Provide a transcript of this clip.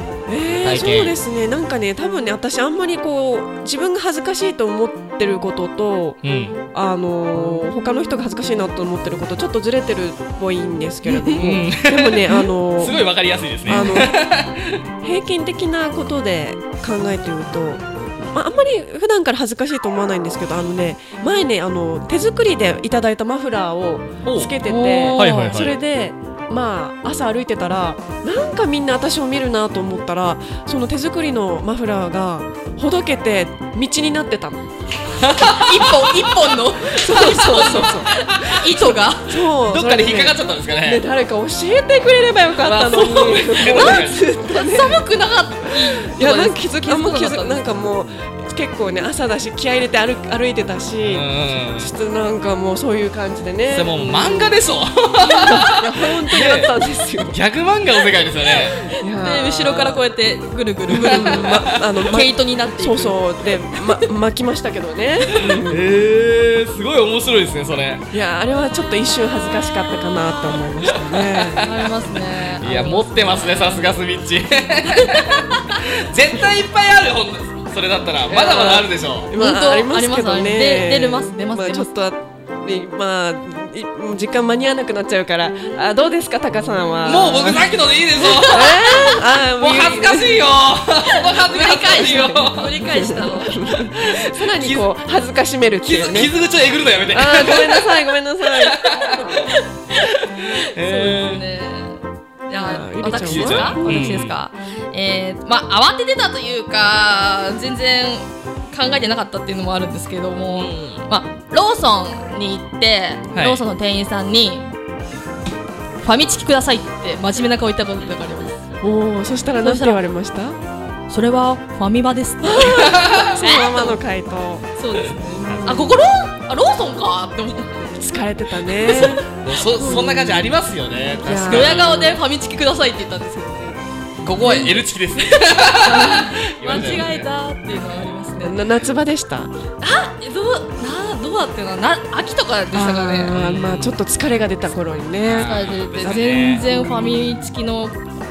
えー、体験そうですねなんかね多分ね私あんまりこう自分が恥ずかしいと思ってることとうんあのー他の人が恥ずかしいなと思ってることちょっとずれてるっぽいんですけれども、んでもねあのー すごいわかりやすいですねあの 平均的なことで考えてみると、まあ、あんまり普段から恥ずかしいと思わないんですけどあのね前ねあの手作りでいただいたマフラーおをうつけておてーはいはいはいそれで。まあ、朝歩いてたらなんかみんな私を見るなと思ったらその手作りのマフラーがほどけて道になってたの一本一本のそうそうそうそう糸が そうどっかで引っかかっっちゃったんですかねね誰か教えてくれればよかったのに、まあそうなんつったね寒くなかったいやなんか気づき気づあんくこまと気だったづんでなすんかもう結構ね朝だし気合い入れて歩歩いてたし、うんちょっとなんかもうそういう感じでねそれもう漫画でしょいや本当にあったんですよ、ギャグ漫画の世界ですよねいやーで後ろからこうやってぐるぐるぐ るぐるまあのま毛糸になっていくそうそうで、ま、巻きましたけどねえー、すごい面白いですねそれいやあれはちょっと一瞬恥ずかしかったかなと思いましたねなりますねいや持ってますねさすがスミッチ 絶対いっぱいあるほんとそれだったらまだまだあるでしょま 本当あありますけどありますありまねすで出るます出ますまあ、出ちまょすっとあいまあいもう時間間に合わなくなっちゃうからあどうですかタカさんはもう僕さっきのでいいでしえょーあーもう恥ずかしいよもう恥ず繰りか返しいよした繰り返したのさらにこう恥ずかしめるってい傷うね傷口をえぐるのやめてあーごめんなさいごめんなさいえねじゃあゆりちゃんは私ですかうん私ですかえーまあ慌ててたというか全然考えてなかったっていうのもあるんですけどもまあローソンに行ってはいローソンの店員さんにファミチキくださいって真面目な顔言ったことがありますおおそしたら何て言われましたそれはファミマですってそのままの回答 そうですね。あ、ここロー、あ、ローソンかって思って。疲れてた ねーもうそそんな感じありますよね確かいにドヤ顔でファミチキくださいって言ったんですけどね。ここは L チキです 間違えたっていうのはありますね。な夏場でしたえどう、な、どうだってな、な、秋とかでしたかね。あーまあちょっと疲れが出た頃にねー疲れててそうですね全然ファミチキの。